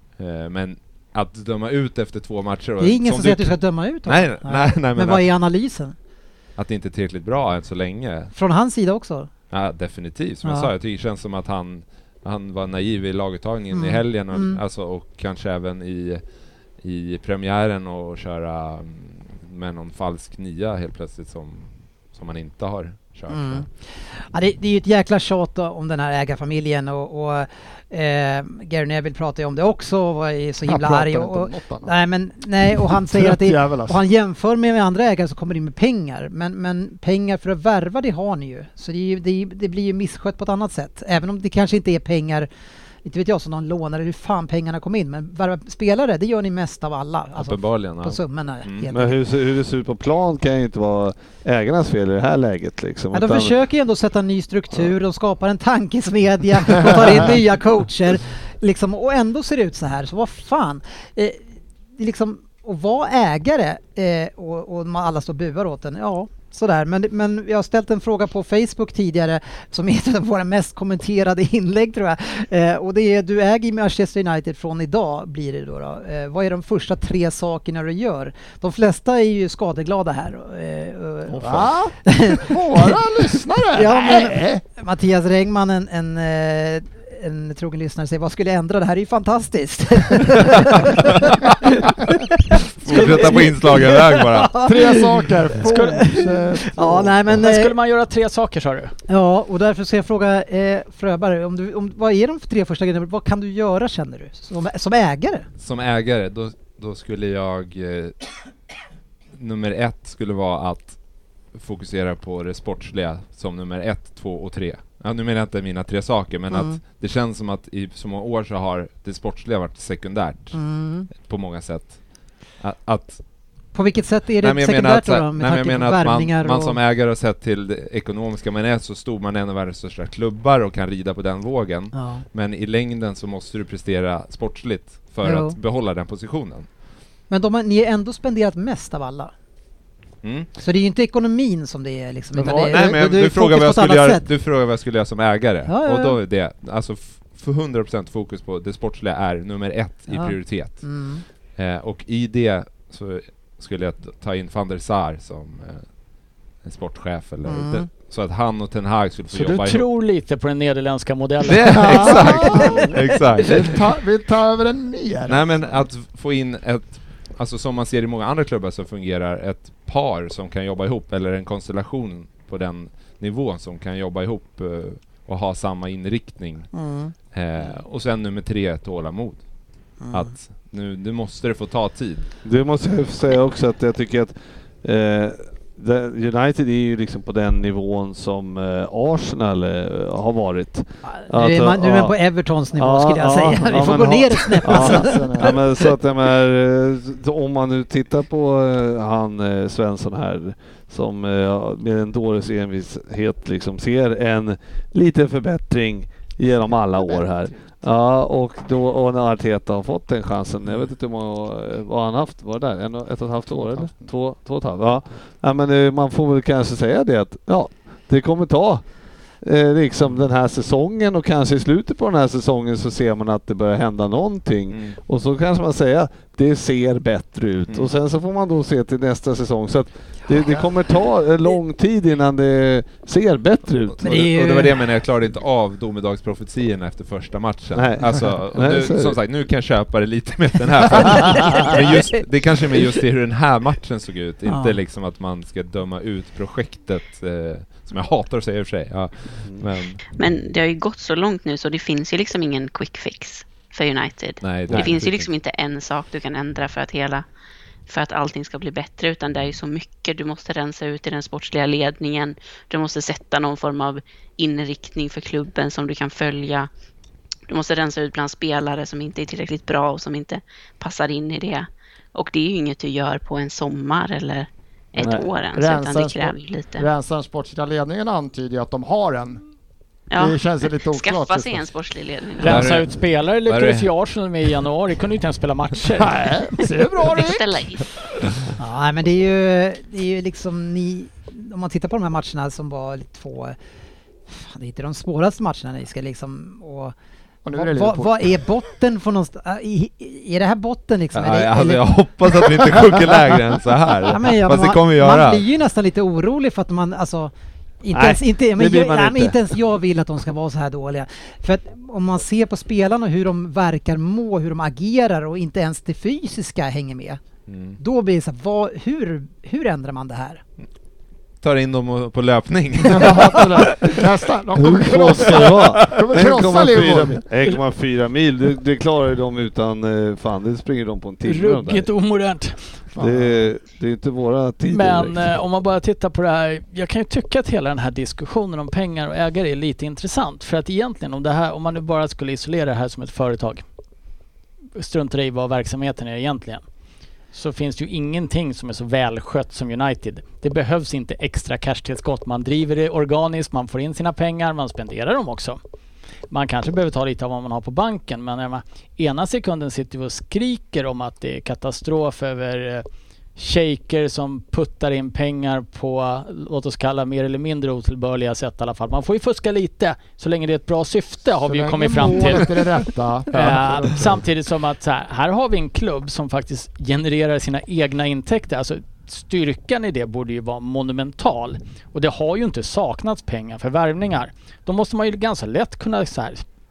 eh, men att döma ut efter två matcher... och- Det är ingen som, som säger att du ska döma ut honom. Nej, nej, nej, men, Men att, vad är analysen? att det inte är tillräckligt bra än så länge. Från hans sida också? Ja, definitivt, som Ja. jag sa. Jag tycker det känns som att han, han var naiv i laguttagningen Mm. i helgen och, Mm. alltså, och kanske även i, i premiären och köra mm, med någon falsk nia helt plötsligt som, som han inte har kört. Mm. Ja, det, det är ju ett jäkla tjat om den här ägarfamiljen och, och eh, Gary Neville pratar ju om det också och var ju så himla arg. Och, och, nej, men, nej, och han säger att det, Jävel, och alltså. han jämför med, med andra ägare som kommer in med pengar. Men, men pengar för att värva det har ni ju. Så det, är ju, det, är ju- det blir ju misskött på ett annat sätt. Även om det kanske inte är pengar inte vet jag som någon lånade hur fan pengarna kom in. Men värva spelare, det gör ni mest av alla. Alltså, Uppenbarligen. på Ja. summorna. Mm. helt Men hur, hur det ser ut på plan kan ju inte vara ägarnas fel i det här läget liksom. Ja, de utan- försöker ju ändå sätta en ny struktur, de skapar en tankesmedja, de tar in nya coacher. Liksom, och ändå ser det ut så här, så vad fan. Eh, det är liksom, att vara ägare eh, och, och man alla står och buar åt en, ja sådär. Men, men jag har ställt en fråga på Facebook tidigare som är ett av våra mest kommenterade inlägg tror jag. Eh, och det är, du äger Manchester United från idag blir det då. då. Eh, vad är de första tre sakerna du gör? De flesta är ju skadeglada här. Eh, och, Va? Våra lyssnare? Äh, Ja, men- Nej. Mattias Rengman, en, en, eh, en trogen lyssnare, säger vad skulle jag ändra? Det här är ju fantastiskt. Fortsätta på inslagen väg bara. Tre saker. Skulle- Fortsätt. ja, nej, men, Men eh, skulle man göra tre saker sa du? ja, och därför ska jag fråga eh, Fröberg, om du, om, vad är de för tre första grejerna? Vad kan du göra känner du? Som, som ägare? Som ägare, då, då skulle jag... Eh, nummer ett skulle vara att fokusera på det sportsliga som nummer ett, två och tre. Ja, nu menar jag inte mina tre saker, men Mm. att det känns som att i så många år så har det sportsliga varit sekundärt Mm. på många sätt. Att, att, På vilket sätt är nej, det men jag menar sekundärt att, så då, här- då? nej, men jag tanke på menar att värvningar man, man och- som ägare har sett till det ekonomiska, man är så stor, man är en av världens största klubbar och kan rida på den vågen. ja. Men i längden så måste du prestera sportsligt för Jo. att behålla den positionen. Men de har, ni har ändå spenderat mest av alla. Mm. Så det är ju inte ekonomin som det är liksom. utan det, är- Nej, men jag- det- det är du, frågar fokus vad jag på ett skulle annat göra, sätt. du frågar vad jag skulle göra som ägare. Ja, ja, Och då ja. är det, alltså f- för 100% fokus på det sportsliga är nummer ett Ja. i prioritet. Mm. Eh, och i det så skulle jag t- ta in van der Sar som eh, en sportchef eller Mm. den, så att han och Ten Hag skulle få Så du jobba ihop. tror lite på den nederländska modellen? Det, exakt, exakt. Vill ta, vill ta över en mer? Nej men att få in ett, alltså som man ser i många andra klubbar så fungerar ett par som kan jobba ihop eller en konstellation på den nivån som kan jobba ihop eh, och ha samma inriktning. Mm. Eh, och sen nummer tre, tålamod. Att nu, nu måste det få ta tid. Det måste jag säga också att jag tycker att eh, det- United är ju liksom på den nivån som eh, Arsenal eh, har varit. Nu är, man, nu är man ja. på Evertons nivå Ja, skulle jag ja, säga. ja, Vi får men gå ha- ner ett snäpp. alltså. Ja, Sen ja, är- men så att jag menar, eh, så om man nu tittar på eh, han eh, Svensson här som eh, med en dåres envishet liksom ser en liten förbättring genom alla år här. Ja, och då och när Arteta har fått den chansen. Jag vet inte hur många, eh, vad han haft, var det där? En, och- ett och ett halvt år eller? Två, två och ett halvt? Ja. ja, men eh, man får väl kanske säga det att ja, det kommer ta eh, liksom den här säsongen och kanske i slutet på den här säsongen så ser man att det börjar hända någonting. Och så kanske man säger det ser bättre ut Mm. och sen så får man då se till nästa säsong. Så att det, det kommer ta eh, lång tid innan det ser bättre ut. Men det är ju- Och det var det jag menade, jag klarade inte av domedagsprofetiorna efter första matchen. Nej. Alltså, och Nej, nu, så är det. som sagt, nu kan jag köpa det lite med den här matchen. Men just, det kanske är med just det hur den här matchen såg ut, Ja. inte liksom att man ska döma ut projektet, eh, som jag hatar att säga i och för sig. Ja, Mm. men Men det har ju gått så långt nu så det finns ju liksom ingen quick fix för United. nej, det finns ju liksom inte en sak du kan ändra för att hela för att allting ska bli bättre, utan det är ju så mycket. Du måste rensa ut i den sportsliga ledningen. Du måste sätta någon form av inriktning för klubben som du kan följa. Du måste rensa ut bland spelare som inte är tillräckligt bra och som inte passar in i det. Och det är ju inget du gör på en sommar eller ett Nej. år ens, Rensa utan det en kräver sport- ju lite. Rensa den sportsliga ledningen antyder ju att de har en. Ja. Det känns lite oklart. Skaffa sig en sportslig ledning. Ja. Rensa Där är- ut spelare där är- lyckades ju Arsenal med i januari, kunde ju inte ens spela matcher. Nej, se hur bra det gick. Beställa in. Ja, nej, men det är ju, det är ju liksom ni, om man tittar på de här matcherna som var två, fan, det är inte de svåraste matcherna ni ska liksom, och, Och nu är det vad, vad, Liverpool. vad är botten för någonstans, Äh, i- i- är det här botten liksom? Ja, Eller- jag, hade, eller- jag hoppas att vi inte sjunker lägre än så här. Ja, men jag- Fast det man- kommer vi göra. Man blir ju nästan lite orolig för att man alltså inte, Nej, ens, inte, men det blir jag, man nej, inte. men inte ens jag vill att de ska vara så här dåliga. För att om man ser på spelarna hur de verkar må, hur de agerar och inte ens det fysiska hänger med. Mm. Då blir det så här, vad, hur, hur ändrar man det här? Tar in dem på löpning. Nästa, de kommer krossa, ska det vara? de kommer krossa 1,4 Liverpool. mil. 1,4 mil, det, det klarar ju de utan... eh, Fan, det springer de på en timme. de där. Ruggigt omodernt. Det, det är inte våra tider Men direkt. eh, om man bara tittar på det här, jag kan ju tycka att hela den här diskussionen om pengar och ägare är lite intressant. För att egentligen om det här, om man nu bara skulle isolera det här som ett företag, struntar i vad verksamheten är egentligen, så finns det ju ingenting som är så välskött som United. Det behövs inte extra cashtillskott. Man driver det organiskt, man får in sina pengar, man spenderar dem också. Man kanske behöver ta lite av vad man har på banken men jag menar, ena sekunden sitter vi och skriker om att det är katastrof över eh, shejker som puttar in pengar på, låt oss kalla mer eller mindre otillbörliga sätt i alla fall. Man får ju fuska lite så länge det är ett bra syfte har Så vi ju länge kommit fram till. Målet är det rätta. Eh, samtidigt som att så här, här har vi en klubb som faktiskt genererar sina egna intäkter. Alltså, styrkan i det borde ju vara monumental. Och det har ju inte saknats pengar för värvningar. Då måste man ju ganska lätt kunna så här,